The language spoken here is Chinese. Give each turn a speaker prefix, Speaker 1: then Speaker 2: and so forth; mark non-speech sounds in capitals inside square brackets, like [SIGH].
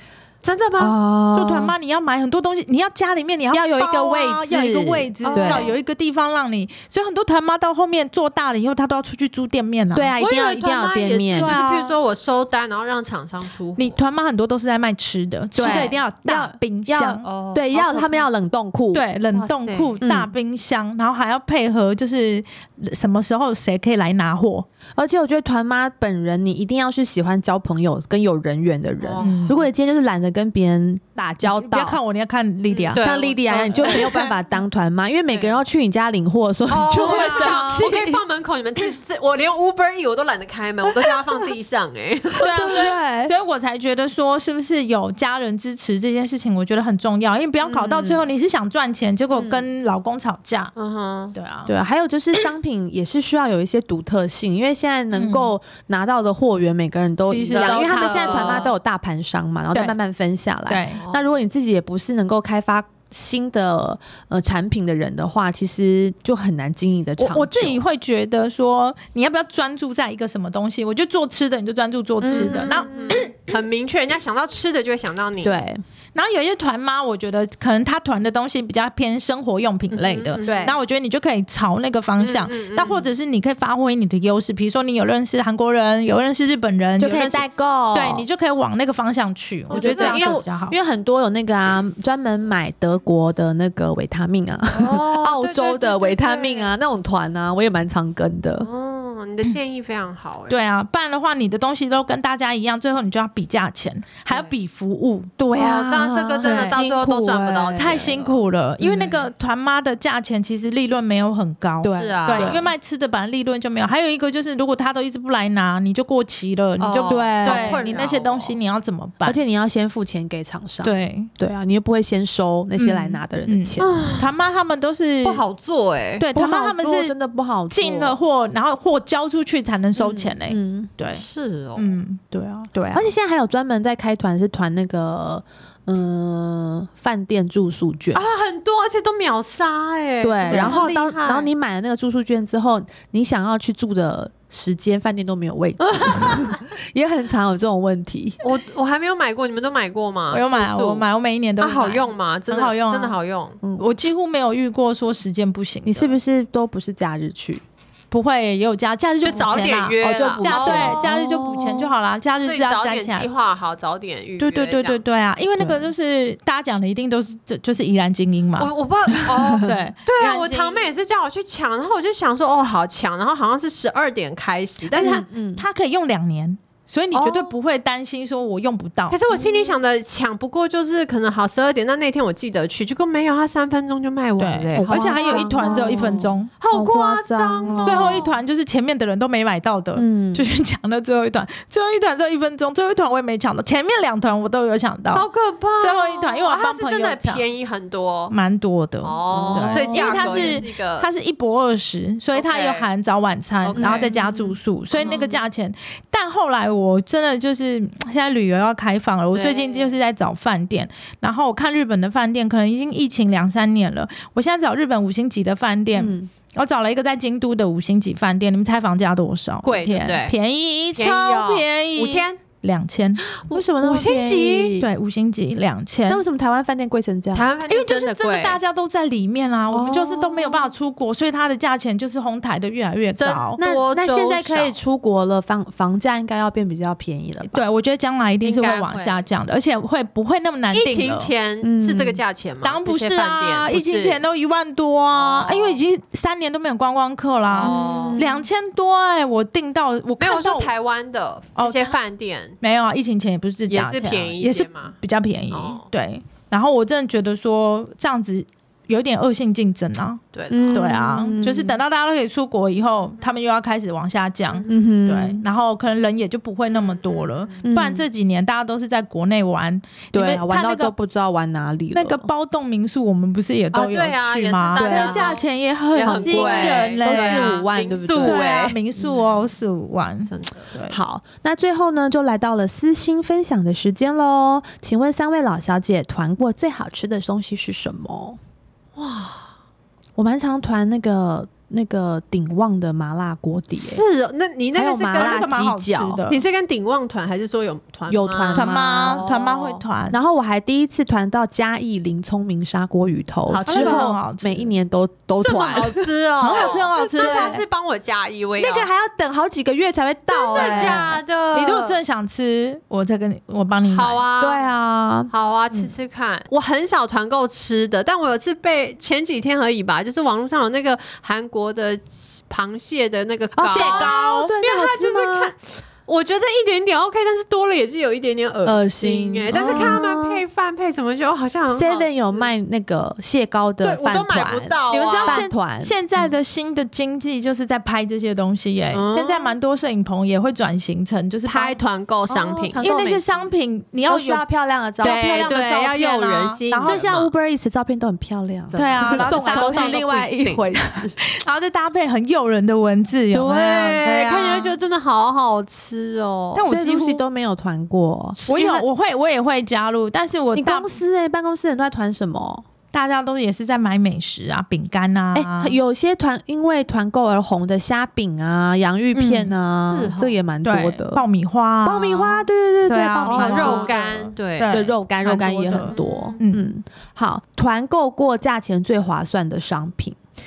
Speaker 1: 真的吗？
Speaker 2: 啊
Speaker 3: 做团妈你要买很多东西，你要家里面你要、啊
Speaker 2: 要有一个位置
Speaker 3: 要有一个位置，
Speaker 1: 对
Speaker 3: 要有一个地方让你。所以很多团妈到后面做大了以后，她都要出去租店面啊。
Speaker 2: 对，啊，一
Speaker 1: 我
Speaker 2: 定
Speaker 1: 以
Speaker 2: 要
Speaker 1: 为
Speaker 2: 一定要有
Speaker 1: 团妈也
Speaker 2: 店
Speaker 1: 是
Speaker 2: 面，
Speaker 1: 就是
Speaker 3: 对啊
Speaker 1: 譬如说我收单，然后让厂商出货。
Speaker 3: 你团妈很多都是在卖吃的，吃
Speaker 2: 对
Speaker 3: 的一定要有大
Speaker 2: 要
Speaker 3: 冰箱。
Speaker 1: 哦
Speaker 2: 对，要他们要冷冻库，
Speaker 3: 对，冷冻库、
Speaker 2: 塞
Speaker 3: 大
Speaker 2: 嗯
Speaker 3: 冰箱，然后还要配合，就是什么时候谁可以来拿货，
Speaker 2: 而且我觉得团妈本人，你一定要是喜欢交朋友跟有人缘的人。
Speaker 1: 哦
Speaker 3: 嗯
Speaker 2: 如果你今天就是懒得跟别人打交
Speaker 3: 不要看
Speaker 2: 道，
Speaker 3: 我，你要看莉迪啊亚
Speaker 1: 对。
Speaker 2: 像莉迪亚一样，你就没有办法当团妈，因为每个人要去你家领货的时 [LAUGHS] 候，你就会
Speaker 1: 对
Speaker 3: 哦
Speaker 2: 生
Speaker 1: 啊
Speaker 2: 气。
Speaker 1: 我可以放门口，你们这这，我连 Uber E 我都懒得开门，我都叫它放地上哎、
Speaker 2: [LAUGHS]
Speaker 3: 对啊，
Speaker 2: 对不对？
Speaker 3: 所以我才觉得说，是不是有家人支持这件事情，我觉得很重要，因为不要搞到最后你是想赚钱，结果跟老公吵架。
Speaker 1: 嗯哼，
Speaker 3: 对啊，
Speaker 2: 对，还有就是商品也是需要有一些独特性，因为现在能够拿到的货源，每个人都一
Speaker 1: 其实
Speaker 2: 样，
Speaker 1: 都
Speaker 2: 因为他们
Speaker 1: 差
Speaker 2: 现在
Speaker 1: 不
Speaker 2: 团妈
Speaker 1: 多
Speaker 2: 都有大盘商嘛，然后再
Speaker 3: 对
Speaker 2: 慢慢分下来。
Speaker 3: 对，
Speaker 2: 那如果你自己也不是能够开发新的呃产品的人的话，其实就很难经营的长久。
Speaker 3: 我我自己会觉得说，你要不要专注在一个什么东西？我就做吃的，你就专注做吃的。
Speaker 2: 嗯
Speaker 3: 然后，
Speaker 1: [COUGHS] 很明确，人家想到吃的就会想到你。
Speaker 2: 对
Speaker 3: 然后有一些团妈，我觉得可能她团的东西比较偏生活用品类的
Speaker 1: 嗯，
Speaker 2: 对
Speaker 3: 那我觉得你就可以朝那个方向。
Speaker 1: 嗯嗯嗯
Speaker 3: 那或者是你可以发挥你的优势，比如说你有认识韩国人，有认识日本人，
Speaker 2: 就
Speaker 3: 有
Speaker 2: 可以
Speaker 3: 认识
Speaker 2: 代购，
Speaker 3: 对你就可以往那个方向去。我觉得这样
Speaker 2: 因为
Speaker 3: 会
Speaker 2: 我
Speaker 3: 比较好。
Speaker 2: 因为很多有那个啊，专门买德国的那个维他命啊，[LAUGHS]
Speaker 3: [LAUGHS]
Speaker 1: 哦
Speaker 2: 澳洲的维他命啊，那种团啊，我也蛮常跟的。
Speaker 1: 哦，你的建议非常好哎、
Speaker 3: 对啊，不然的话，你的东西都跟大家一样，最后你就要比价钱，还要比服务。对
Speaker 1: 哦，但这个真的
Speaker 2: 对
Speaker 1: 到最后都赚不到钱
Speaker 3: 欸
Speaker 1: 了，
Speaker 3: 太辛苦了，因为那个团妈的价钱其实利润没有很高。
Speaker 2: 对
Speaker 1: 是啊，
Speaker 3: 对，因为卖吃的本来利润就没有。还有一个就是，如果他都一直不来拿，你就过期了，你就
Speaker 1: 哦
Speaker 3: 不
Speaker 1: 好
Speaker 3: 对
Speaker 1: 困扰
Speaker 3: 你那些东西
Speaker 1: 哦
Speaker 3: 你要怎么办
Speaker 2: 而？且你要先付钱给厂商，
Speaker 3: 对，
Speaker 2: 对啊，你又不会先收那
Speaker 3: 嗯
Speaker 2: 些来拿的人的钱，
Speaker 3: 团妈他们都是
Speaker 1: 不，好做哎、
Speaker 3: 对
Speaker 2: 不
Speaker 3: 团
Speaker 2: 好
Speaker 3: 啊妈他们
Speaker 2: 做
Speaker 3: 是
Speaker 2: 真的不好做
Speaker 3: 进了，货，然后货交出去才能收钱嘞。
Speaker 2: 嗯，
Speaker 3: 对，
Speaker 1: 是哦，
Speaker 3: 嗯，
Speaker 2: 对啊，
Speaker 3: 对啊
Speaker 2: 而。且现在还有专门在开团，是团那个嗯饭店住宿券
Speaker 1: 啊，很多，而且都秒杀
Speaker 2: 对，
Speaker 1: 哎、这个
Speaker 2: 然后
Speaker 1: 很厉
Speaker 2: 当
Speaker 1: 害
Speaker 2: 然后你买了那个住宿券之后，你想要去住的时间，饭店都没有
Speaker 3: [LAUGHS]
Speaker 2: 位置，也很常有这种问题。
Speaker 1: 我我还没有买过，你们都买过吗？
Speaker 3: 我有买啊，
Speaker 1: 自助
Speaker 3: 我，买，我每一年都
Speaker 1: 啊，
Speaker 3: 有
Speaker 1: 好
Speaker 3: 买
Speaker 1: 用吗？真的
Speaker 3: 很好用啊
Speaker 1: 真的好用。
Speaker 3: 我几乎没有遇过说时间不行的，
Speaker 2: 你是不是都不是假日去？
Speaker 3: 不会也有假？假日
Speaker 1: 就
Speaker 3: 补
Speaker 1: 早
Speaker 3: 钱
Speaker 1: 点
Speaker 3: 啦
Speaker 1: 约
Speaker 2: 哦就
Speaker 1: 啦
Speaker 2: 补
Speaker 3: 假
Speaker 2: 哦
Speaker 3: 对假日就补钱就好啦，假日
Speaker 1: 所
Speaker 3: 是
Speaker 1: 以
Speaker 3: 要
Speaker 1: 早
Speaker 3: 加起
Speaker 1: 点计
Speaker 3: 来。
Speaker 1: 划好，早点预约。
Speaker 3: 对对对对
Speaker 1: 这样。
Speaker 3: 对啊！因为那个
Speaker 2: 对
Speaker 3: 就是大家讲的，一定都是就就是宜兰精英嘛。
Speaker 1: 我我不知道哦，
Speaker 3: [LAUGHS] 对
Speaker 1: 对
Speaker 3: 宜
Speaker 1: 啊，
Speaker 3: 兰
Speaker 1: 我
Speaker 3: 精
Speaker 1: 堂
Speaker 3: 英
Speaker 1: 妹也是叫我去抢，然后我就想说哦好抢，然后好像是十二点开始，
Speaker 3: 哎
Speaker 1: 但是她、
Speaker 2: 嗯，
Speaker 3: 它可以用两年，所以你绝对
Speaker 1: 哦
Speaker 3: 不会担心说我用不到
Speaker 1: 可。是我心里想的抢不过就是可能好十二点，那那天我记得去，结果没有，她三分钟就卖
Speaker 3: 对啊
Speaker 1: 完了、，
Speaker 3: 而且还有一团只有一分
Speaker 2: 哦
Speaker 3: 钟，
Speaker 1: 好夸
Speaker 2: 好夸张
Speaker 1: 张
Speaker 2: 哦
Speaker 1: 哦。
Speaker 3: 最后一团就是前面的人都没买到的，
Speaker 2: 嗯
Speaker 3: 呃就去抢了最后一团。最后一团只有一分钟，最后一团我也没抢到，前面两团我都有抢到。
Speaker 1: 好可怕哦、
Speaker 3: 最后一团因为我
Speaker 1: 哦它
Speaker 3: 帮
Speaker 1: 是
Speaker 3: 朋
Speaker 1: 真
Speaker 3: 友
Speaker 1: 的
Speaker 3: 抢
Speaker 1: 便宜很多
Speaker 3: 蛮多的
Speaker 1: 哦，
Speaker 3: 对
Speaker 1: 所以
Speaker 2: 因为
Speaker 1: 价
Speaker 3: 它
Speaker 1: 格
Speaker 3: 是
Speaker 1: 也是一个
Speaker 3: 它是一博二十，所以它
Speaker 1: 呃 OK
Speaker 3: 有含早晚餐
Speaker 1: OK 嗯
Speaker 3: 然后再加住宿，所以那个价钱。但后来我真的就是嗯现在旅游要开放了，我
Speaker 1: 对
Speaker 3: 最近就是在找饭店，然后我看日本的饭店，可能已经疫情两三年了，我现在找日本五星级的饭店，
Speaker 2: 嗯
Speaker 3: 我找了一个在京都的五星级饭店，你们猜房价多少？
Speaker 1: 贵
Speaker 3: 一天
Speaker 1: 对不对
Speaker 3: 便宜，
Speaker 1: 便宜
Speaker 3: 超
Speaker 1: 哦
Speaker 3: 便宜，
Speaker 1: 五千
Speaker 3: 两千，
Speaker 2: 为什么那么
Speaker 1: 五星
Speaker 2: 便
Speaker 1: 级
Speaker 2: 宜？
Speaker 3: 对，五星级两千
Speaker 2: 那。为什么台湾饭店贵成这样？
Speaker 1: 台湾饭
Speaker 3: 因
Speaker 1: 店
Speaker 3: 为就是
Speaker 1: 的
Speaker 3: 真
Speaker 1: 贵
Speaker 3: 的，大家都在里面啦，我们就是都
Speaker 2: 哦
Speaker 3: 没有办法出国，所以它的价钱就是哄抬的越来越
Speaker 1: 真
Speaker 3: 高。
Speaker 2: 那
Speaker 1: 哦多
Speaker 2: 那
Speaker 1: 周
Speaker 2: 现在可以
Speaker 1: 少
Speaker 2: 出国了，房房价应该要变比较便宜了吧？
Speaker 3: 对，我觉得将来一定是
Speaker 1: 应
Speaker 3: 会
Speaker 1: 该
Speaker 3: 往
Speaker 1: 会
Speaker 3: 下降的，而且会不会那么难定
Speaker 1: 疫情
Speaker 3: 了
Speaker 1: 前
Speaker 2: 嗯
Speaker 1: 是这个价钱吗？
Speaker 3: 当然不
Speaker 1: 这
Speaker 3: 是
Speaker 1: 些饭
Speaker 3: 啊，
Speaker 1: 店
Speaker 3: 疫情前都一万多啊，
Speaker 1: 哦
Speaker 3: 因为已经三年都没有观光客啦，
Speaker 1: 哦
Speaker 2: 嗯
Speaker 3: 两千、多哎、我订到我
Speaker 1: 没
Speaker 3: 看
Speaker 1: 有
Speaker 3: 到
Speaker 1: 说台湾的
Speaker 3: 哦
Speaker 1: 这些饭店
Speaker 3: 没有啊，疫情前也不是这
Speaker 1: 也
Speaker 3: 价
Speaker 1: 是
Speaker 3: 钱啊
Speaker 1: 便宜一
Speaker 3: 也
Speaker 1: 些
Speaker 3: 是
Speaker 1: 嘛。
Speaker 3: 比较便宜，
Speaker 1: 哦
Speaker 3: 对。然后我真的觉得说这样子有点恶性竞争啊，
Speaker 1: 对啦，
Speaker 2: 嗯
Speaker 3: 对啊，就是等
Speaker 2: 到
Speaker 3: 到大家都可以出国以后，他们又要开始往下降，
Speaker 2: 嗯哼
Speaker 3: 对，然后可能人也就不会那么多了。
Speaker 2: 嗯
Speaker 3: 不然这几年大家都是在国内玩，你
Speaker 2: 对
Speaker 3: 们
Speaker 2: 啊，玩
Speaker 3: 看
Speaker 2: 到
Speaker 3: 那个
Speaker 2: 都不知道玩哪里了
Speaker 3: 那个包栋民宿，我们不是也都
Speaker 1: 啊
Speaker 3: 有
Speaker 1: 对啊
Speaker 3: 去
Speaker 1: 也是
Speaker 3: 吗？
Speaker 1: 大
Speaker 2: 家
Speaker 3: 那价钱也很
Speaker 1: 也很
Speaker 3: 惊人
Speaker 1: 贵，
Speaker 3: 嘞，
Speaker 2: 对啊45万
Speaker 1: 民
Speaker 2: 对不
Speaker 1: 宿
Speaker 2: 对
Speaker 3: 对啊，
Speaker 1: 哎，
Speaker 3: 民宿哦，四五万，
Speaker 1: 真的
Speaker 3: 对，
Speaker 2: 好，那最后呢，就来到了私心分享的时间喽。请问三位老小姐团过最好吃的东西是什么？哇，我蛮常团那个那个鼎旺的麻辣锅底、欸，
Speaker 1: 是哦。那你那
Speaker 2: 还
Speaker 1: 个
Speaker 2: 有
Speaker 1: 是
Speaker 2: 麻
Speaker 1: 跟
Speaker 3: 那个蛮
Speaker 2: 辣
Speaker 3: 好
Speaker 2: 鸡
Speaker 3: 吃
Speaker 2: 脚
Speaker 3: 的，
Speaker 1: 你是跟鼎旺团还是说有团
Speaker 2: 有
Speaker 1: 吗
Speaker 2: 团
Speaker 3: 团
Speaker 2: 哦
Speaker 3: 妈，团妈会团，
Speaker 2: 然后我还第一次团到嘉义林聪明砂锅鱼头，
Speaker 1: 好吃
Speaker 2: 之
Speaker 1: 吗
Speaker 2: 后
Speaker 3: 很好吃
Speaker 2: 每一年都都
Speaker 1: 这么
Speaker 2: 团，
Speaker 1: 好吃哦，
Speaker 3: 很好吃，很好吃。
Speaker 1: 那下
Speaker 3: 对
Speaker 1: 次帮我加一哦位，
Speaker 2: [LAUGHS] 那个还要等好几个月才会到、欸，
Speaker 1: 真的假的？
Speaker 3: 你如果真的想吃，我再跟你，我帮你买
Speaker 1: 好，啊，
Speaker 2: 对。啊，
Speaker 1: 好啊，吃吃看。我很少团购吃的，但我有次被前几天而已吧，就是网络上有那个韩国的螃蟹的那个膏，
Speaker 2: 哦蟹
Speaker 3: 膏
Speaker 2: 对，那好吃吗？
Speaker 1: 我觉得一点点 OK，但是多了也是有一点点恶心哎、
Speaker 2: 恶心
Speaker 3: 欸
Speaker 1: 但是看他
Speaker 2: 哦
Speaker 1: 们配饭配什么，就好像很好
Speaker 2: Seven 有卖那个蟹膏的
Speaker 1: 对我
Speaker 2: 饭
Speaker 1: 都买
Speaker 2: 团，
Speaker 1: 不到啊、
Speaker 3: 你们知道
Speaker 2: 饭
Speaker 3: 现
Speaker 2: 团
Speaker 3: 现在的新的经济就是在拍这些东西耶
Speaker 1: 嗯，
Speaker 3: 现在蛮多摄影棚也会转型成就是帮
Speaker 1: 拍，团购商品，
Speaker 2: 哦团
Speaker 3: 因为那些商品你
Speaker 2: 要
Speaker 3: 要
Speaker 2: 需
Speaker 3: 有
Speaker 2: 要漂亮的照
Speaker 1: 对
Speaker 2: 片，
Speaker 3: 漂亮的
Speaker 1: 对
Speaker 3: 照片啊
Speaker 1: 要诱人吸引人嘛，
Speaker 2: 然后像 Uber Eats 照片都很漂亮，
Speaker 1: 对
Speaker 3: 对
Speaker 2: [LAUGHS]
Speaker 3: 啊，然后
Speaker 2: 送
Speaker 3: 再
Speaker 2: 来
Speaker 3: 搭
Speaker 2: 都是
Speaker 3: 配
Speaker 2: 另外一回事。
Speaker 3: 然后再搭配很诱人的文字，有没有？
Speaker 1: 对，
Speaker 3: 啊
Speaker 1: 看起来觉得真的好好吃
Speaker 3: [LAUGHS]
Speaker 1: 哦。
Speaker 3: 但我
Speaker 2: 所以
Speaker 3: 几乎
Speaker 2: Lucy 都没有团过。
Speaker 3: 我有，我会，我也会加入，但是我
Speaker 2: 你
Speaker 3: 大
Speaker 2: 公司哎、办公室人都在团什么？
Speaker 3: 大家都也是在买美食啊，饼干啊，
Speaker 2: 哎、有些团因为团购而红的虾饼啊、洋芋片啊，
Speaker 1: 嗯是哦
Speaker 2: 这也蛮多
Speaker 3: 对
Speaker 2: 的。
Speaker 3: 爆米花啊，
Speaker 2: 爆米花，对对对
Speaker 3: 对啊
Speaker 2: 爆
Speaker 1: 哦
Speaker 2: 米花
Speaker 1: 肉干，对
Speaker 3: 对
Speaker 2: 对肉干，肉
Speaker 3: 蛮
Speaker 2: 干
Speaker 3: 多
Speaker 2: 也
Speaker 3: 的
Speaker 2: 很多。
Speaker 3: 嗯
Speaker 2: 嗯，好，团购过价钱最划算的商品。